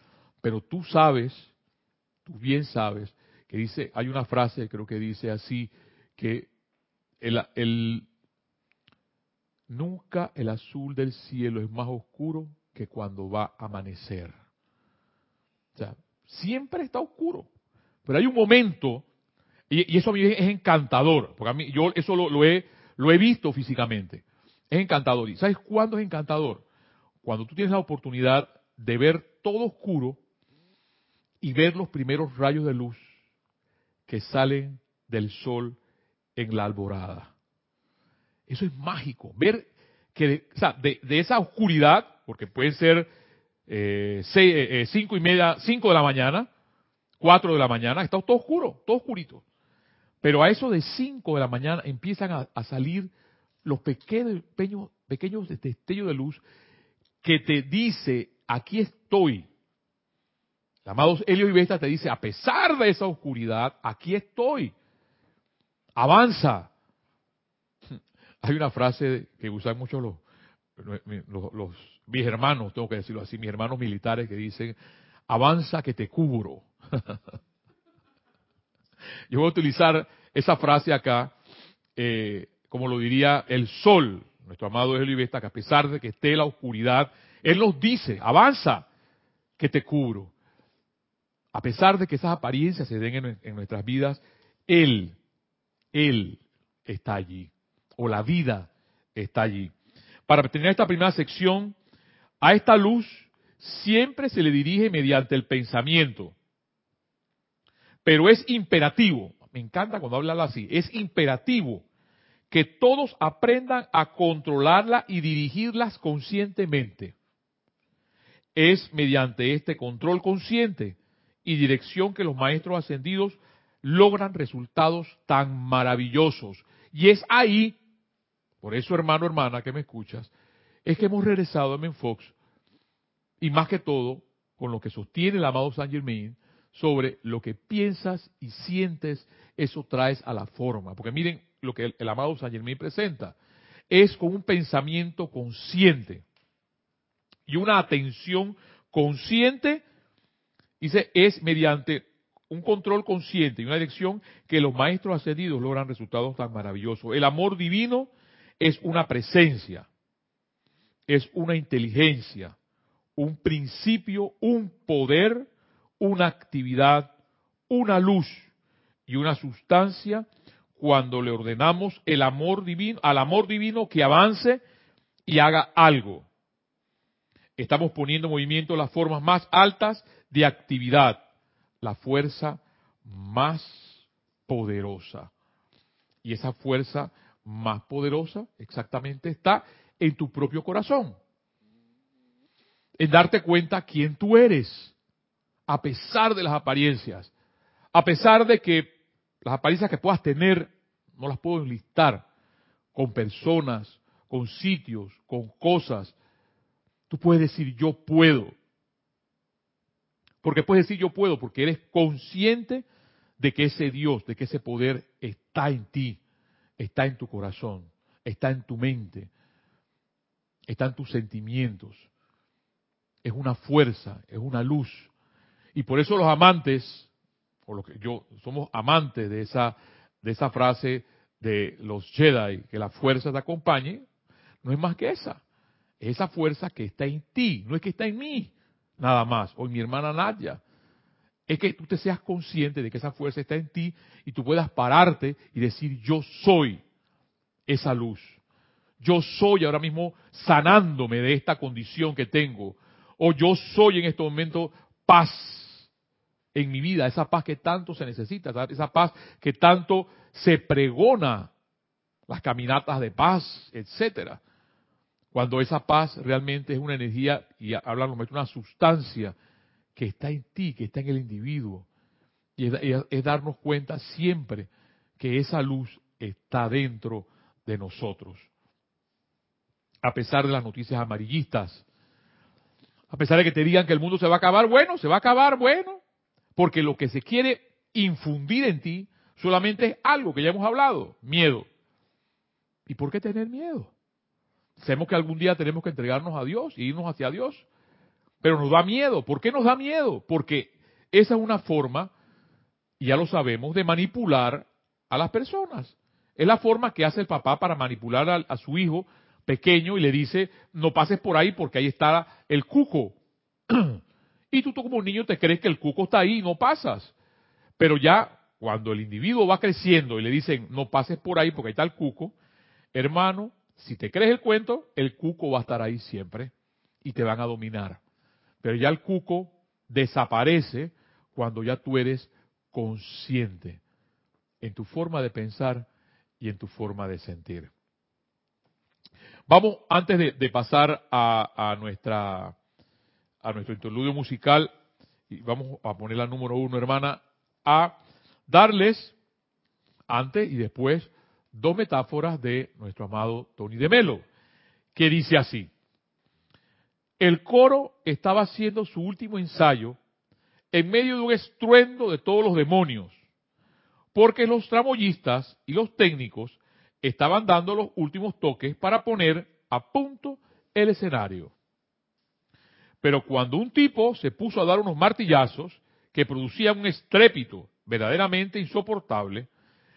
Pero tú sabes, tú bien sabes, que dice, hay una frase, creo que dice así, que el, el, nunca el azul del cielo es más oscuro que cuando va a amanecer. O sea, siempre está oscuro. Pero hay un momento y, eso a mí es encantador, porque a mí yo eso lo, he, lo he visto físicamente. Es encantador. ¿Y sabes cuándo es encantador? Cuando tú tienes la oportunidad de ver todo oscuro y ver los primeros rayos de luz que salen del sol en la alborada. Eso es mágico. Ver que de, esa oscuridad, porque puede ser eh, eh, cinco y media, cinco de la mañana, cuatro de la mañana, está todo oscuro, todo oscurito. Pero a eso de 5 de la mañana empiezan a, salir los pequeños, pequeños, destellos de luz que te dice, aquí estoy. El amado Helio Vesta te dice, a pesar de esa oscuridad, aquí estoy. Avanza. Hay una frase que usan mucho los, mis hermanos, tengo que decirlo así, mis hermanos militares que dicen, avanza que te cubro. Yo voy a utilizar esa frase acá, eh, como lo diría el sol, nuestro amado Vesta, que a pesar de que esté la oscuridad, Él nos dice, avanza, que te cubro. A pesar de que esas apariencias se den en, en nuestras vidas, Él, Él está allí, o la vida está allí. Para tener esta primera sección, a esta luz siempre se le dirige mediante el pensamiento. Pero es imperativo, me encanta cuando habla así, es imperativo que todos aprendan a controlarla y dirigirlas conscientemente. Es mediante este control consciente y dirección que los maestros ascendidos logran resultados tan maravillosos. Y es ahí, por eso hermano, hermana que me escuchas, es que hemos regresado a Menfox y más que todo con lo que sostiene el amado Saint Germain, sobre lo que piensas y sientes, eso traes a la forma. Porque miren lo que el, amado San Germán presenta. Es con un pensamiento consciente y una atención consciente, dice, es mediante un control consciente y una dirección que los maestros ascendidos logran resultados tan maravillosos. El amor divino es una presencia, es una inteligencia, un principio, un poder, una actividad, una luz y una sustancia cuando le ordenamos el amor divino, al amor divino que avance y haga algo. Estamos poniendo en movimiento las formas más altas de actividad, la fuerza más poderosa. Y esa fuerza más poderosa exactamente está en tu propio corazón. En darte cuenta quién tú eres, a pesar de las apariencias, a pesar de que las apariencias que puedas tener, no las puedo enlistar, con personas, con sitios, con cosas. Tú puedes decir yo puedo. Porque puedes decir yo puedo, porque eres consciente de que ese Dios, de que ese poder está en ti, está en tu corazón, está en tu mente, está en tus sentimientos. Es una fuerza, es una luz. Y por eso los amantes, por lo que yo somos amantes de esa de esa frase de los Jedi, que la fuerza te acompañe, no es más que esa. Es esa fuerza que está en ti, no es que está en mí, nada más, o en mi hermana Nadia. Es que tú te seas consciente de que esa fuerza está en ti y tú puedas pararte y decir, yo soy esa luz. Yo soy ahora mismo sanándome de esta condición que tengo. O yo soy en este momento paz en mi vida, esa paz que tanto se necesita, esa paz que tanto se pregona, las caminatas de paz, etcétera. Cuando esa paz realmente es una energía, y hablan, una sustancia que está en ti, que está en el individuo. Y es, darnos cuenta siempre que esa luz está dentro de nosotros. A pesar de las noticias amarillistas, a pesar de que te digan que el mundo se va a acabar, bueno, se va a acabar, bueno, porque lo que se quiere infundir en ti solamente es algo que ya hemos hablado, miedo. ¿Y por qué tener miedo? Sabemos que algún día tenemos que entregarnos a Dios e irnos hacia Dios, pero nos da miedo. ¿Por qué nos da miedo? Porque esa es una forma, ya lo sabemos, de manipular a las personas. Es la forma que hace el papá para manipular a, a su hijo pequeño y le dice, no pases por ahí porque ahí está el cuco. Y tú, tú como niño te crees que el cuco está ahí y no pasas. Pero ya cuando el individuo va creciendo y le dicen no pases por ahí porque ahí está el cuco, hermano, si te crees el cuento, el cuco va a estar ahí siempre y te van a dominar. Pero ya el cuco desaparece cuando ya tú eres consciente en tu forma de pensar y en tu forma de sentir. Vamos, antes de, pasar a, nuestra a nuestro interludio musical, y vamos a poner la número uno, hermana, a darles, antes y después, dos metáforas de nuestro amado Tony de Melo, que dice así. El coro estaba haciendo su último ensayo en medio de un estruendo de todos los demonios, porque los tramoyistas y los técnicos estaban dando los últimos toques para poner a punto el escenario. Pero cuando un tipo se puso a dar unos martillazos que producían un estrépito verdaderamente insoportable,